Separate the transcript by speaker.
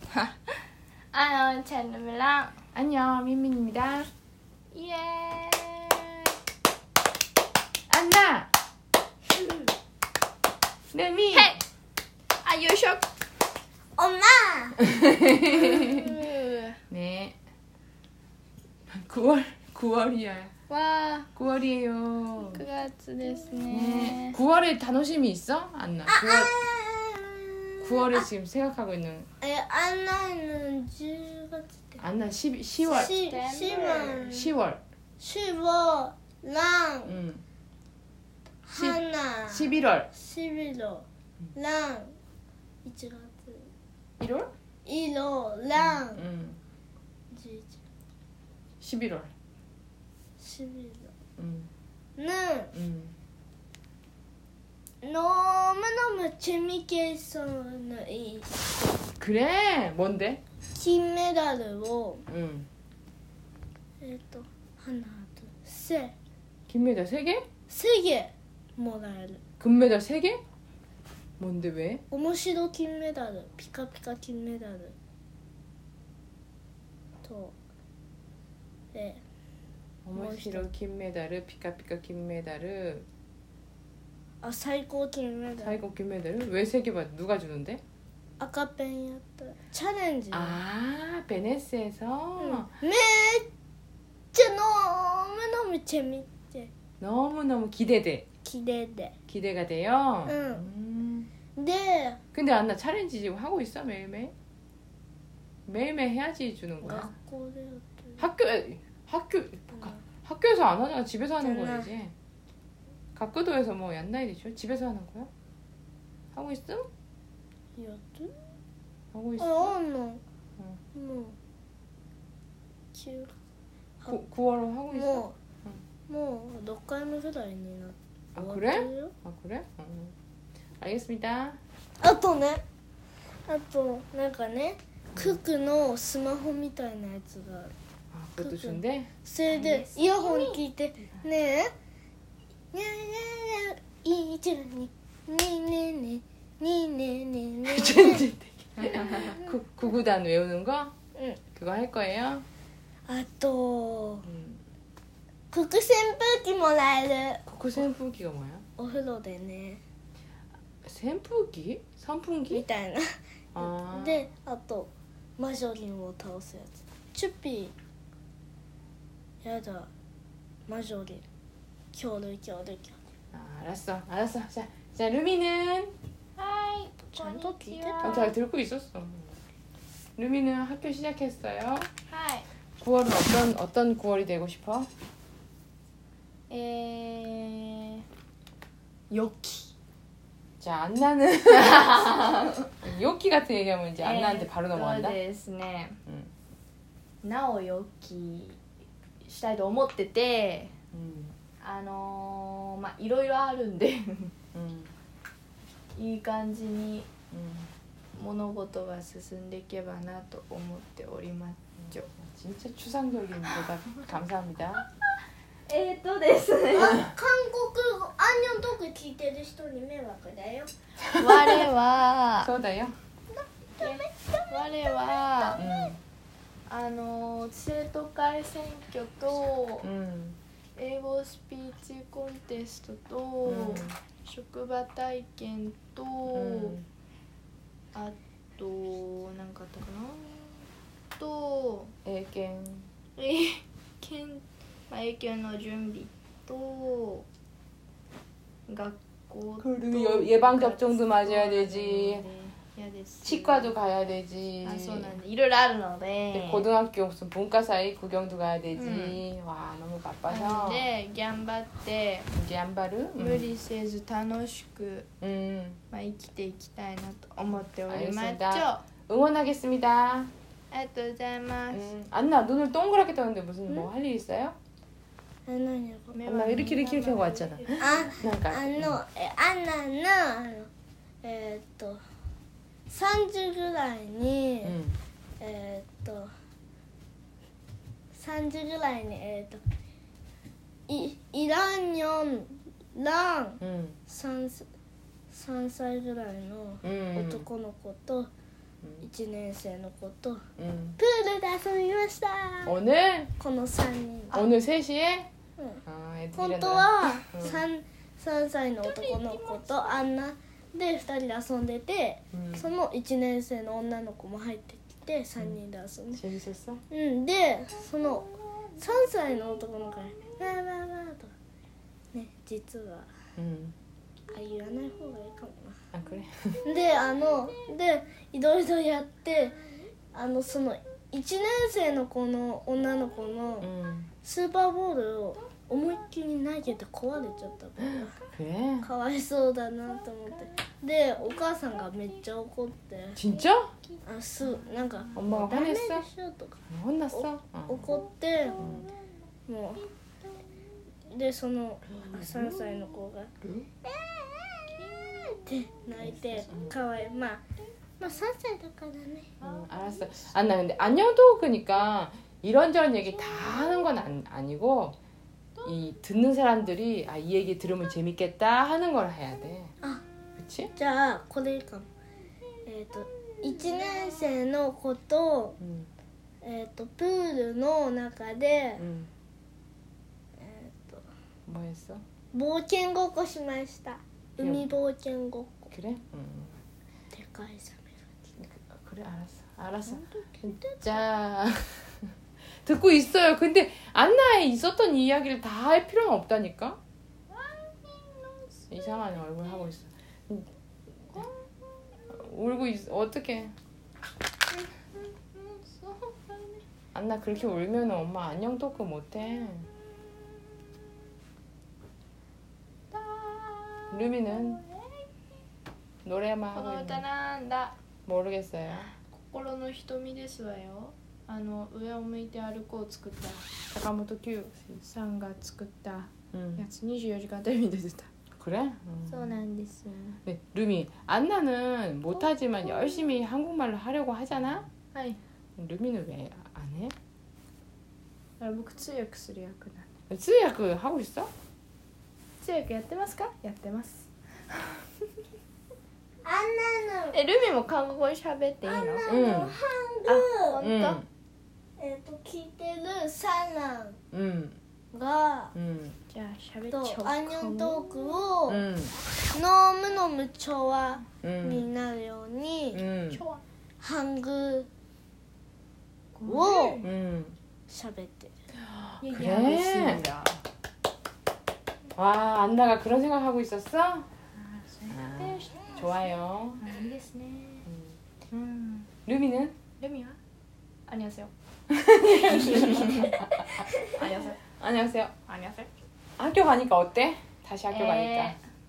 Speaker 1: 아유 찬누랑
Speaker 2: 안녕 민민입니다.
Speaker 1: 예.
Speaker 2: 안나, 느미,
Speaker 1: 해. 아유 쇼.
Speaker 3: 엄마
Speaker 2: 네. 9월 9월이야.
Speaker 1: 와
Speaker 2: 9월이에요.
Speaker 1: 그가츠
Speaker 2: 네.
Speaker 1: 됐네.
Speaker 2: 9월에 단호심이 있어? 안나.
Speaker 3: 아,
Speaker 2: 9월, 9월에 지금 생각하고 있는
Speaker 3: 안 나는 지금
Speaker 2: 안나 10 10월
Speaker 3: 심은
Speaker 2: 10월.
Speaker 3: 15랑
Speaker 2: 응. 십-
Speaker 3: 하나
Speaker 2: 11월.
Speaker 3: 11호랑 이제 같은
Speaker 2: 1월?
Speaker 3: 1호랑
Speaker 2: 응.
Speaker 3: 이제
Speaker 2: 11월.
Speaker 3: 11호는
Speaker 2: 응. 응.
Speaker 3: 너무너무 재밌게 했었는 이
Speaker 2: 그래. 뭔데?
Speaker 3: 金メダルを
Speaker 2: 응.
Speaker 3: えっと花とせ
Speaker 2: 금메달 3개?
Speaker 3: せげもらえる
Speaker 2: 금메달 3개? 뭔데 왜?
Speaker 3: 面白金メダルピカピカ金メダルとで
Speaker 2: 어머시로 금메달을 피카피카 금메달을
Speaker 3: あ最高金メダル
Speaker 2: 사이고 금메달을 왜 3개 받 누가 주는데?
Speaker 3: 赤ペンやったチャレンジ、
Speaker 2: 아 베네스에서
Speaker 3: うんめっちゃのむのむちゃみって
Speaker 2: 너무너무 기대돼
Speaker 3: 綺麗で
Speaker 2: 기대가 돼요
Speaker 3: 응.
Speaker 2: 음.
Speaker 3: で
Speaker 2: 근데 안나 챌린지 지금 하고 있어 매일매일? 매일매일 해야지 주는
Speaker 3: 学
Speaker 2: 거야
Speaker 3: 校でやってる
Speaker 2: 학교에 학교 가- 학교에서 안 하잖아 집에서 하는
Speaker 3: 몰라.
Speaker 2: 거지 각도에서 뭐 얀나이리죠 집에서 하는 거야 하고 있어?
Speaker 3: うんやってる
Speaker 2: 하고 있어?
Speaker 3: 어, 뭐.
Speaker 2: 응.
Speaker 3: 뭐. 지금
Speaker 2: 구, 9월호 하고 있어?
Speaker 3: 뭐. 뭐, 몇 갈매 그다이니 나.
Speaker 2: 아 그래? 아 그래? 어. 알겠습니다
Speaker 3: 아, 또 네. 아, 또, なんかね, 쿠쿠의 スマホみたいなやつがある
Speaker 2: 아 그것도
Speaker 3: 그거.
Speaker 2: 준대?
Speaker 3: それでイヤホン聞いてねえねえねえねえいいじゃんねえねえねえねえねえねえねえね
Speaker 2: 구, 구구단 외우는 거?
Speaker 3: 응.
Speaker 2: 그거 할 거예요?
Speaker 3: あと
Speaker 2: 음.
Speaker 3: クク扇風機もらえる
Speaker 2: 코코扇풍기가 그 뭐야?
Speaker 3: お風呂でね
Speaker 2: 扇風機?
Speaker 3: み
Speaker 2: 선풍기?
Speaker 3: たいな
Speaker 2: 아.
Speaker 3: であとマジョリンを倒すやつチュッピーやだマジョリン恐竜恐竜恐竜
Speaker 2: 아, 알았어. 알았어. 자, 자 루미는
Speaker 1: 하이.
Speaker 3: 전도 기대돼.
Speaker 2: 아, 잘 들고 있었어. 루미는 학교 시작했어요.
Speaker 1: 하이.
Speaker 2: 9월은 어떤 어떤 9월이 되고 싶어?
Speaker 1: 에. 요키.
Speaker 2: 자, 안나는 요키 같은 얘기하면
Speaker 1: 네.
Speaker 2: 이제 안나한테 바로 넘어간다.
Speaker 1: 아,
Speaker 2: 음.
Speaker 1: ですね。
Speaker 2: 응.
Speaker 1: なおよきしたいと思ってて
Speaker 2: 음.
Speaker 1: あのー、まあいろいろあるんで
Speaker 2: 음.
Speaker 1: いい感じに
Speaker 2: 음.
Speaker 1: 物事が進んでいけばなと思っております
Speaker 2: 진짜 추상적인 대답 감사합니다.
Speaker 1: えっ、ー、とですね
Speaker 3: 韓国語アンニョントーク聞いてる人に迷惑だよ
Speaker 1: 我は
Speaker 2: 소다요?
Speaker 1: 我は
Speaker 2: 음.
Speaker 1: あのー、生徒会選挙と
Speaker 2: 음.
Speaker 1: 英語スピーチコンテストと、
Speaker 2: 음.
Speaker 1: 職場体験と、
Speaker 2: 음.
Speaker 1: あと何かあったかなと
Speaker 2: 애견.
Speaker 1: 英検、まあ、英検の準備と学校と
Speaker 2: 그리고 여- 예방접종도 맞아야 되지.
Speaker 1: 嫌です。
Speaker 2: 치과도 가야 되지. 네,
Speaker 1: あそうなんでいろいろあるので
Speaker 2: 고등학교 무슨 본과 사이 구경도 가야 되지. 와 너무
Speaker 1: な
Speaker 2: 바빠서
Speaker 1: ので頑張って、
Speaker 2: 이제 안바르.
Speaker 1: 無理せず楽しく、
Speaker 2: 음.
Speaker 1: まあ、生きていきたいなと思っておりま
Speaker 2: あ
Speaker 1: す
Speaker 2: り
Speaker 1: ょ
Speaker 2: がと 응원하겠습니다.
Speaker 1: ありがとうございます、
Speaker 2: 음. 안나 눈을 동그랗게 떴는데 무슨 뭐 할 일 있어요?
Speaker 3: あのねこ
Speaker 1: 目
Speaker 2: 엄마 이렇게 이렇게 이렇게 하고 네, 왔잖아.
Speaker 3: あ
Speaker 2: 그러니까
Speaker 3: あのえアンナのあのえーっと30ぐらいに、
Speaker 2: 음.
Speaker 3: えーっと30ぐらいにえーっといイランヨンラン
Speaker 2: 음.
Speaker 3: 3, 3歳ぐらいの
Speaker 2: 음.
Speaker 3: 男の子と、 1年生の子と
Speaker 2: 음.
Speaker 3: プールで遊びました
Speaker 2: 오늘
Speaker 3: この3人
Speaker 2: 오늘 3시에
Speaker 3: うん
Speaker 2: 아
Speaker 3: 本
Speaker 2: 애들이랑
Speaker 3: 当
Speaker 2: 놀아.
Speaker 3: は 3, 3歳の男の子とあんなで2人で遊んでて
Speaker 2: 음.
Speaker 3: その1年生の女の子も入ってきて3人で遊んで
Speaker 2: 재밌었어?
Speaker 3: うんでその3歳の男の子が「わーわーわー」とかね実は
Speaker 2: 음.
Speaker 3: あ言わない方がいいかもな
Speaker 2: 아 그래?
Speaker 3: であのでいろいろやってあのその1年生の子の女の子の
Speaker 2: 음.
Speaker 3: スーパーボールを思いっきり投げて壊れちゃったから
Speaker 2: 그래?
Speaker 3: かわいそうだなと思ってでお母さんがめっちゃ怒って
Speaker 2: 진짜?
Speaker 3: あすなんか「
Speaker 2: 엄마가
Speaker 3: ダメで
Speaker 2: 화냈어?
Speaker 3: しょ」とか
Speaker 2: 어, 혼났어? 어.
Speaker 3: 怒ってもうでその3歳の子
Speaker 2: 그
Speaker 3: がって泣いてかわいいまあまあ3歳だからね
Speaker 2: 음, 알았어. 아, 나 근데 안녕 토크니까 이런저런 얘기 다 하는 건 안- 아니고 이 듣는 사람들이 아, 이 얘기 들으면 재밌겠다 하는 걸 해야 돼.
Speaker 3: 아.
Speaker 2: 그치?
Speaker 3: じゃあこれかもえっ、と1年生の子と,、
Speaker 2: 음,
Speaker 3: えー、とプールの中で、
Speaker 2: 음.
Speaker 3: えー、と
Speaker 2: 뭐 했어?
Speaker 3: 冒険ごっこしました
Speaker 2: うん
Speaker 3: 海冒険ごっこ
Speaker 2: 그래? 음.
Speaker 3: でかいサメ
Speaker 2: 그- 그래, 알았어. 알았어. 자. 듣고 있어요. 근데 안나에 있었던 이야기를 다 할 필요는 없다니까? 이상한 얼굴 하고 있어. 음. 울고 있어. 어떡해. 안나 그렇게 울면 엄마 안녕 토크 못해. 루미는 노래만
Speaker 1: こ
Speaker 2: 하고
Speaker 1: の
Speaker 2: 있는
Speaker 1: 歌なんだ
Speaker 2: 모르겠어요.
Speaker 1: 心の瞳ですわよあの上を向いて歩こうを作った坂本九さんが作ったや
Speaker 2: 응.
Speaker 1: つ24時間テレビに出てた
Speaker 2: 그래? 음.
Speaker 1: なんですよ
Speaker 2: 네, 루미 안나는 못하지만 열심히 한국말로 하려고 하잖아.
Speaker 1: はい
Speaker 2: 루미는 왜 안 해?
Speaker 1: あれ僕通訳する役なんで
Speaker 2: 수야 그 하고 있어?
Speaker 1: 通訳やってますかやってます
Speaker 3: あんなの
Speaker 1: えルミも韓国語喋っていいの
Speaker 3: あんな
Speaker 2: うん
Speaker 3: のハング、
Speaker 2: 응.
Speaker 3: えっ、と聞いてるサラ
Speaker 2: 응.
Speaker 3: ンが
Speaker 2: 응.
Speaker 1: じゃあ喋っちゃおう
Speaker 3: と
Speaker 1: か
Speaker 3: アンニョントーク
Speaker 1: 어.
Speaker 3: を
Speaker 2: 응.
Speaker 3: ノームの無調和
Speaker 2: 응.
Speaker 3: になるように、
Speaker 2: 응.
Speaker 1: 今日は
Speaker 3: ハング
Speaker 1: ごめん
Speaker 2: 응.
Speaker 3: 喋ってる
Speaker 1: 얘기
Speaker 2: 그래?
Speaker 1: 하고있습니다
Speaker 2: 와 안나가 그런 생각 하고 있었어?
Speaker 1: 아,
Speaker 2: 아, 좋아요.
Speaker 1: いいですね
Speaker 2: 음.
Speaker 1: うん
Speaker 2: 루미는?
Speaker 1: ルミは안녕하세요 안녕하세요
Speaker 2: 안녕하세요.
Speaker 1: 안녕하세요
Speaker 2: 학교 가니까 어때? 다시 학교 가니까.